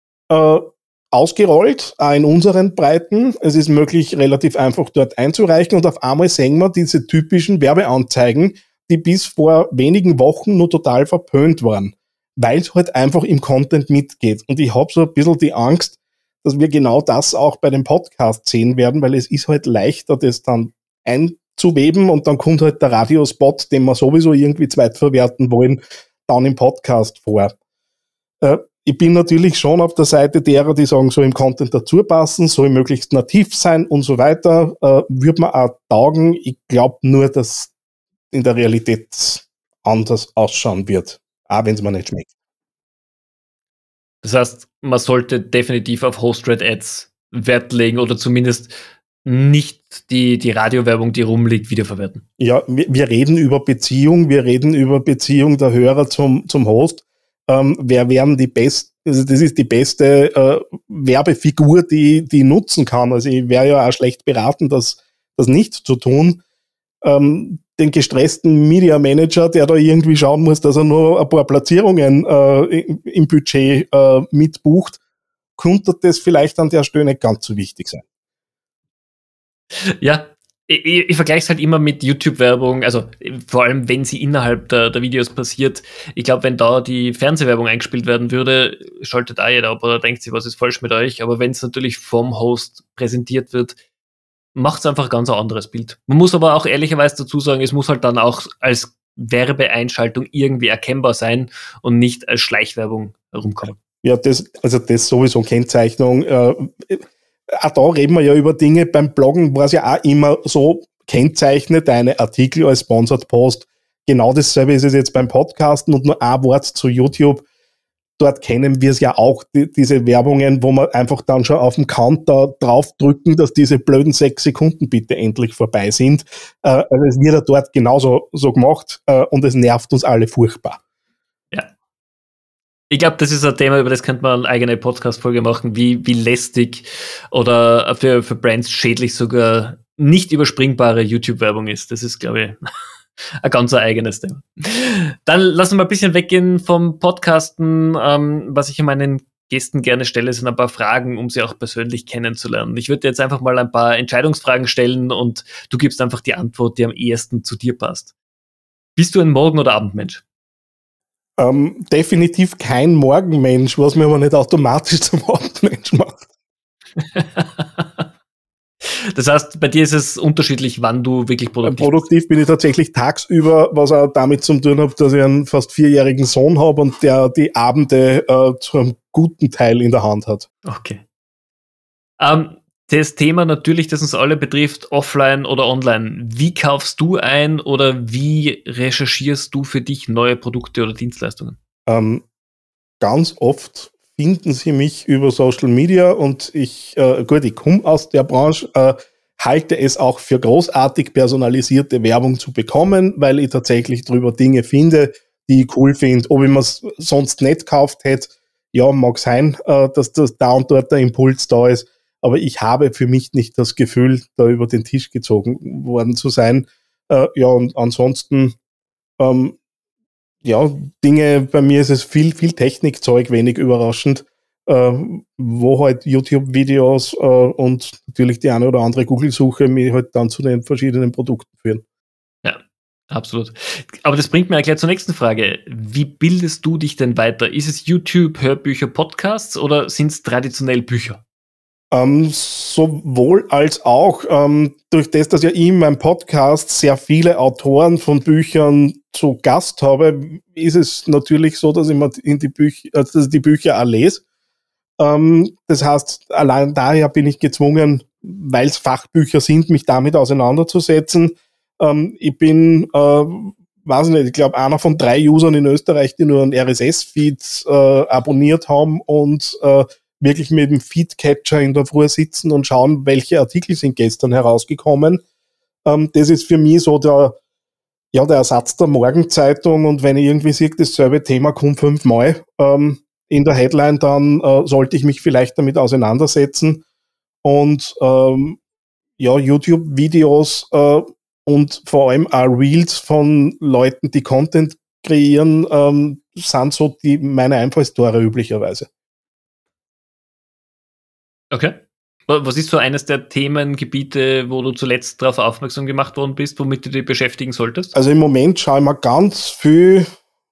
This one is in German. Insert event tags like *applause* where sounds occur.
äh, ausgerollt, in unseren Breiten. Es ist möglich, relativ einfach dort einzureichen und auf einmal sehen wir diese typischen Werbeanzeigen, die bis vor wenigen Wochen nur total verpönt waren, weil es halt einfach im Content mitgeht. Und ich habe so ein bisschen die Angst, dass wir genau das auch bei dem Podcast sehen werden, weil es ist halt leichter, das dann einzuweben und dann kommt halt der Radiospot, den wir sowieso irgendwie zweitverwerten wollen, dann im Podcast vor. Äh, ich bin natürlich schon auf der Seite derer, die sagen, so im Content dazu passen, soll möglichst nativ sein und so weiter, äh, würde man auch taugen. Ich glaube nur, dass in der Realität anders ausschauen wird, auch wenn es mir nicht schmeckt. Das heißt, man sollte definitiv auf Host-Red-Ads Wert legen oder zumindest nicht die, die Radiowerbung, die rumliegt, wiederverwerten. Ja, wir, wir reden über Beziehung, wir reden über Beziehung der Hörer zum, zum Host ähm, wer wären die besten, also das ist die beste äh, Werbefigur, die die nutzen kann. Also ich wäre ja auch schlecht beraten, das, das nicht zu tun. Ähm, den gestressten Media Manager, der da irgendwie schauen muss, dass er nur ein paar Platzierungen äh, im Budget äh, mitbucht, könnte das vielleicht an der Stelle nicht ganz so wichtig sein. Ja, ich, ich vergleiche es halt immer mit YouTube-Werbung, also vor allem, wenn sie innerhalb der, der Videos passiert. Ich glaube, wenn da die Fernsehwerbung eingespielt werden würde, schaltet da jeder ab oder denkt sich, was ist falsch mit euch. Aber wenn es natürlich vom Host präsentiert wird, macht es einfach ein ganz anderes Bild. Man muss aber auch ehrlicherweise dazu sagen, es muss halt dann auch als Werbeeinschaltung irgendwie erkennbar sein und nicht als Schleichwerbung herumkommen. Ja, das, also das sowieso Kennzeichnung. Äh, auch da reden wir ja über Dinge. Beim Bloggen war es ja auch immer so, kennzeichne deine Artikel als Sponsored Post. Genau dasselbe ist es jetzt beim Podcasten und nur ein Wort zu YouTube. dort kennen wir es ja auch, die, diese Werbungen, wo man einfach dann schon auf dem Counter draufdrücken, dass diese blöden sechs Sekunden bitte endlich vorbei sind. Äh, also es wird ja dort genauso so gemacht äh, und es nervt uns alle furchtbar. Ich glaube, das ist ein Thema, über das könnte man eine eigene Podcast-Folge machen, wie, wie lästig oder für, für Brands schädlich sogar nicht überspringbare YouTube-Werbung ist. Das ist, glaube ich, *laughs* ein ganz eigenes Thema. Dann lassen wir mal ein bisschen weggehen vom Podcasten. Ähm, was ich meinen Gästen gerne stelle, sind ein paar Fragen, um sie auch persönlich kennenzulernen. Ich würde jetzt einfach mal ein paar Entscheidungsfragen stellen und du gibst einfach die Antwort, die am ehesten zu dir passt. Bist du ein Morgen- oder Abendmensch? Ähm, definitiv kein Morgenmensch, was mir aber nicht automatisch zum *laughs* Abendmensch macht. Das heißt, bei dir ist es unterschiedlich, wann du wirklich produktiv bist. Produktiv bin ich tatsächlich tagsüber, was auch damit zu tun hat, dass ich einen fast vierjährigen Sohn habe und der die Abende äh, zu einem guten Teil in der Hand hat. Okay. Ähm, das Thema natürlich, das uns alle betrifft, offline oder online. Wie kaufst du ein oder wie recherchierst du für dich neue Produkte oder Dienstleistungen? Ähm, ganz oft finden Sie mich über Social Media und ich, äh, gut, ich komme aus der Branche, äh, halte es auch für großartig, personalisierte Werbung zu bekommen, weil ich tatsächlich darüber Dinge finde, die ich cool finde. Ob ich mir sonst nicht gekauft hätte, ja, mag sein, äh, dass das da und dort der Impuls da ist, aber ich habe für mich nicht das Gefühl, da über den Tisch gezogen worden zu sein. Äh, ja, und ansonsten ähm, ja, Dinge, bei mir ist es viel, viel Technikzeug, wenig überraschend, äh, wo halt YouTube-Videos äh, und natürlich die eine oder andere Google-Suche mich halt dann zu den verschiedenen Produkten führen. Ja, absolut. Aber das bringt mir gleich zur nächsten Frage. Wie bildest du dich denn weiter? Ist es YouTube, Hörbücher, Podcasts oder sind es traditionell Bücher? Ähm, sowohl als auch ähm, durch das, dass ich in meinem Podcast sehr viele Autoren von Büchern zu Gast habe, ist es natürlich so, dass ich, mir in die, Bücher, also dass ich die Bücher auch lese. Ähm, das heißt, allein daher bin ich gezwungen, weil es Fachbücher sind, mich damit auseinanderzusetzen. Ähm, ich bin, äh, weiß nicht, ich glaube, einer von drei Usern in Österreich, die nur einen RSS-Feed äh, abonniert haben und äh, wirklich mit dem Feedcatcher in der Früh sitzen und schauen, welche Artikel sind gestern herausgekommen. Ähm, das ist für mich so der, ja, der Ersatz der Morgenzeitung und wenn ich irgendwie sehe, dasselbe Thema kommt fünfmal ähm, in der Headline, dann äh, sollte ich mich vielleicht damit auseinandersetzen und ähm, ja, YouTube-Videos äh, und vor allem auch Reels von Leuten, die Content kreieren, ähm, sind so die meine Einfallstore üblicherweise. Okay. Was ist so eines der Themengebiete, wo du zuletzt darauf aufmerksam gemacht worden bist, womit du dich beschäftigen solltest? Also im Moment schaue ich mir ganz viel